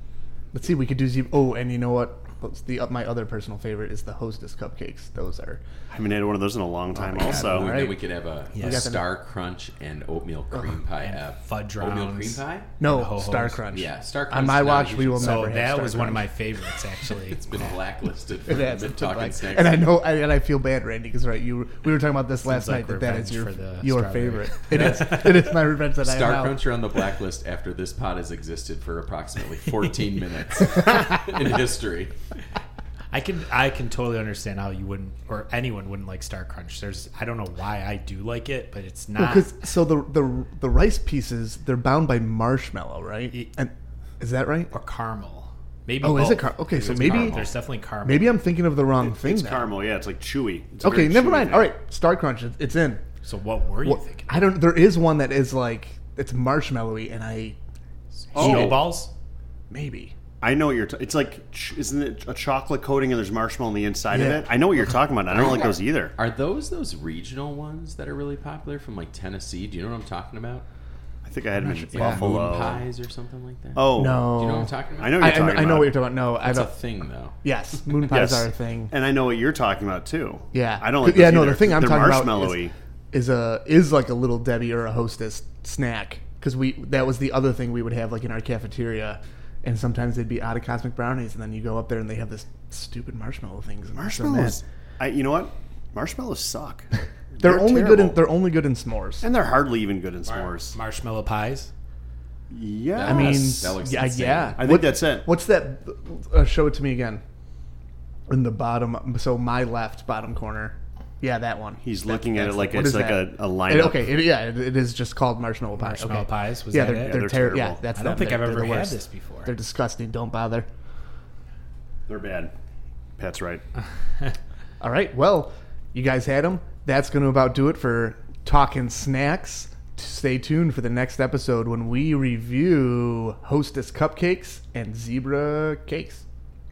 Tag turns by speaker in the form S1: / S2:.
S1: Let's see, we could do zebra. Oh, and you know what? What's The uh, my other personal favorite is the Hostess cupcakes. Those are
S2: I haven't had one of those in a long time.
S3: Oh,
S2: also,
S3: and
S1: right.
S3: then we could have a,
S4: Yeah.
S3: a star crunch and oatmeal cream pie.
S4: and
S3: uh,
S4: fudge
S3: oatmeal
S4: rounds.
S3: cream pie.
S4: And
S1: no
S4: ho-hos.
S1: Star Crunch.
S3: Yeah, star crunch.
S1: On my
S3: is not
S1: watch, we
S3: usually
S1: will
S3: something
S1: never
S4: So
S1: have
S4: that
S1: Star
S4: was one of
S1: Crunch.
S4: my favorites, actually.
S3: It's been blacklisted for
S1: It has
S3: the
S1: been
S3: talking
S1: like-
S3: snacks.
S1: and I know, I, and I feel bad, Randy, because right, you were- we were talking about this last
S4: like
S1: night. That that is
S4: revenge
S1: your
S4: for the
S1: your
S4: strawberry.
S1: favorite. It is, it is my revenge that I
S3: Star
S1: am now.
S3: Cruncher on the blacklist after this pod has existed for approximately 14 minutes in history.
S4: I can I can totally understand how you wouldn't or anyone wouldn't like Star Crunch. There's I don't know why I do like it, but it's
S2: Ah.
S4: not.
S1: Because so the the the rice pieces they're bound by marshmallow, right? And is that right?
S4: or caramel. Maybe.
S1: Oh, is it
S4: both.
S1: car- okay, so
S4: It's
S1: maybe-
S4: caramel. there's definitely caramel.
S1: Maybe I'm thinking of the wrong thing.
S2: it's
S1: then.
S2: caramel. Yeah, it's like chewy. It's a
S1: Okay,
S2: very
S1: never
S2: chewy
S1: mind.
S2: thing.
S1: All right, Star Crunch, it- it's in.
S4: So what were you
S1: Well,
S4: thinking?
S1: I don't. There is one that is like it's marshmallowy, and I
S2: Oh,
S4: Snowballs.
S1: maybe
S2: I know what you're. T- it's like, ch- isn't it a chocolate coating and there's marshmallow on the inside
S1: Yeah.
S2: of it? I know what you're talking about. I don't like those either.
S3: Are those those regional ones that are really popular from like Tennessee? Do you know what I'm talking about?
S2: I think I had them in
S3: Like
S2: Buffalo.
S3: moon pies or something like that.
S1: no.
S2: Oh
S3: do you know what I'm talking about?
S2: I know what
S1: I,
S2: you're
S1: I know-
S2: talking
S1: I know
S2: about.
S1: what you're talking about. No, I
S3: It's a
S1: don't.
S3: thing though.
S1: Yes, moon pies
S2: Yes.
S1: are a thing.
S2: and I know what you're talking about too.
S1: Yeah,
S2: I don't like.
S1: Yeah,
S2: those
S1: no.
S2: either.
S1: The thing I'm
S2: They're
S1: talking about
S2: marshmallowy.
S1: is, is a is like a little Debbie or a Hostess snack because we that was the other thing we would have like in our cafeteria, and sometimes they'd be out of cosmic brownies, and then you go up there and they have this stupid marshmallow things. and I'm so mad.
S2: marshmallows. I, you know what? Marshmallows suck.
S1: They're, only good. In,
S2: terrible.
S1: they're only good in s'mores.
S2: and they're hardly even good in s'mores.
S4: Marshmallow pies.
S2: yeah,
S3: I
S1: I mean,
S3: Yes, that looks
S1: yeah,
S3: insane.
S1: yeah.
S2: I think that's it.
S1: What's that? Uh, show it to me again. In the bottom, so my left bottom corner. Yeah, that one.
S2: He's looking at it
S1: that's-
S2: like
S1: what
S2: it's
S1: is
S2: like a,
S1: that?
S2: a
S1: It-
S2: lineup.
S1: okay, it, yeah, it, it is just called marshmallow pie.
S4: Marshmallow
S1: okay.
S4: pies, was
S1: yeah,
S4: that
S1: they're,
S4: it?
S1: they're,
S2: They're
S1: terrible. Yeah,
S2: terrible.
S1: that's
S4: I don't
S1: them.
S4: think
S1: They're-
S4: I've
S1: they're
S4: ever
S1: the
S4: had
S1: worst.
S4: this before.
S1: They're disgusting. Don't bother.
S2: they're bad. Pat's right.
S1: All right. Well, you guys had them. That's going to about do it for talking snacks. Stay tuned for the next episode when we review Hostess cupcakes and zebra cakes.